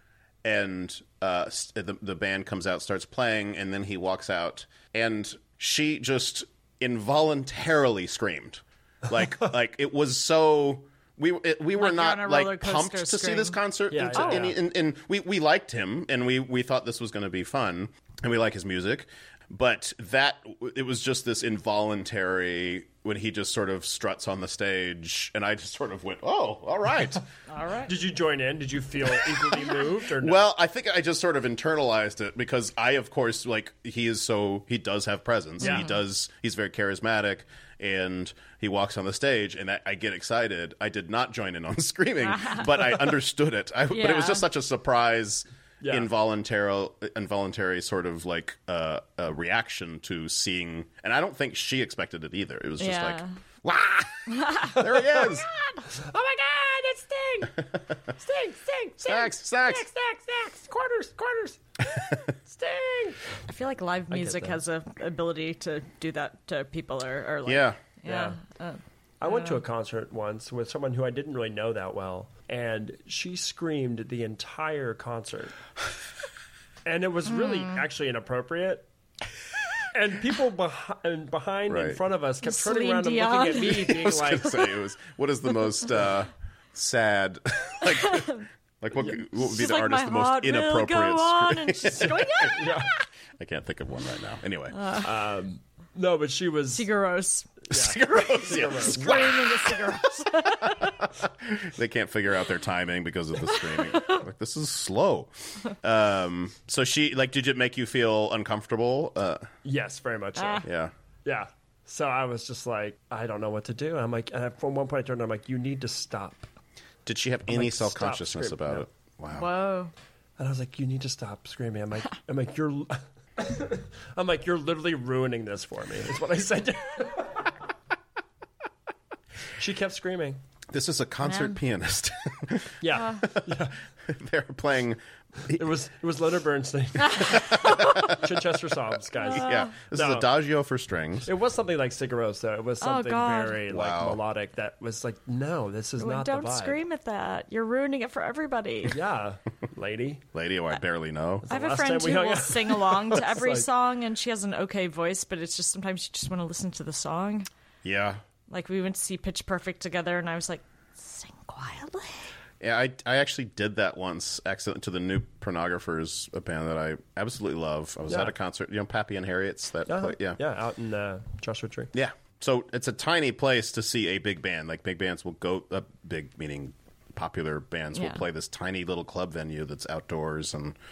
and uh, s- the the band comes out, starts playing, and then he walks out, and she just involuntarily screamed, like like it was so. We it, we Like were you're on a not like roller coaster pumped to see scream. this concert, Yeah, and, yeah, and, yeah. and- and we we liked him, and we we thought this was going to be fun, and we like his music, but that it was just this involuntary when he just sort of struts on the stage, and I just sort of went, oh, all right. Did you join in? Did you feel equally moved or no? Well, I think I just sort of internalized it because I, of course, like he is so he does have presence. He does. He's very charismatic, and he walks on the stage, and I, I get excited. I did not join in on screaming, but I understood it. I, But it was Yeah. just such a surprise, Yeah. involuntary, involuntary sort of like uh, a reaction to seeing. And I don't think she expected it either. It was just like, Yeah. "Wah! there he is, oh my god, it's Sting! Sting, Sting, Sting! Snacks, snacks. Snacks, snacks, snacks! Quarters, quarters! Sting! I feel like live music that. has a ability to do that to people, or, or like, yeah." yeah. I went to a concert once with someone who I didn't really know that well, and she screamed the entire concert. and it was really actually inappropriate. And people behind, behind Right. in front of us kept turning Celine around and Dion. looking at me, being I was like, gonna say it was what is the most uh, sad like like what, what would be She's the like artist my the most heart will inappropriate go on, scream? and she's just going, yeah, I can't think of one right now. Anyway, Uh. no, but she was. gross. Cigaros, yeah. Screaming the cigarettes. they can't figure out their timing because of the screaming. like this is slow. Um, so she like did it make you feel uncomfortable? Uh, Yes, very much Ah. so. yeah. Yeah. So I was just like, I don't know what to do. And I'm like, and at one point I turned, I'm like, you need to stop. Did she have any like, stop self consciousness screaming. about No. it? Wow. Whoa. And I was like, you need to stop screaming. I'm like, I'm like, you're, I'm like, you're literally ruining this for me. Is what I said. to her. she kept screaming. This is a concert Man. pianist. Yeah, Ah. They're playing. it was it was Leonard Bernstein, Chichester Psalms, guys. Ah. Uh. yeah, this is No. Adagio for strings. It was something like Cigarosa. It was something Oh, God. very Wow. like melodic that was like, no, this is not Don't the vibe. scream at that. You're ruining it for everybody. Yeah, lady. Lady, who I barely know. I have a last time friend we who hung will out. sing along to every like- song, and she has an okay voice, but it's just sometimes you just want to listen to the song. Yeah, Like we went to see Pitch Perfect together, and I was like, sing quietly. yeah. I I actually did that once, accident to the New Pornographers, a band that I absolutely love. I was Yeah. at a concert. You know, Pappy and Harriet's. That Uh-huh. play- yeah, yeah, out in uh, Joshua Tree. Yeah. So it's a tiny place to see a big band. Like big bands will go uh, big meaning popular bands Yeah. will play this tiny little club venue that's outdoors and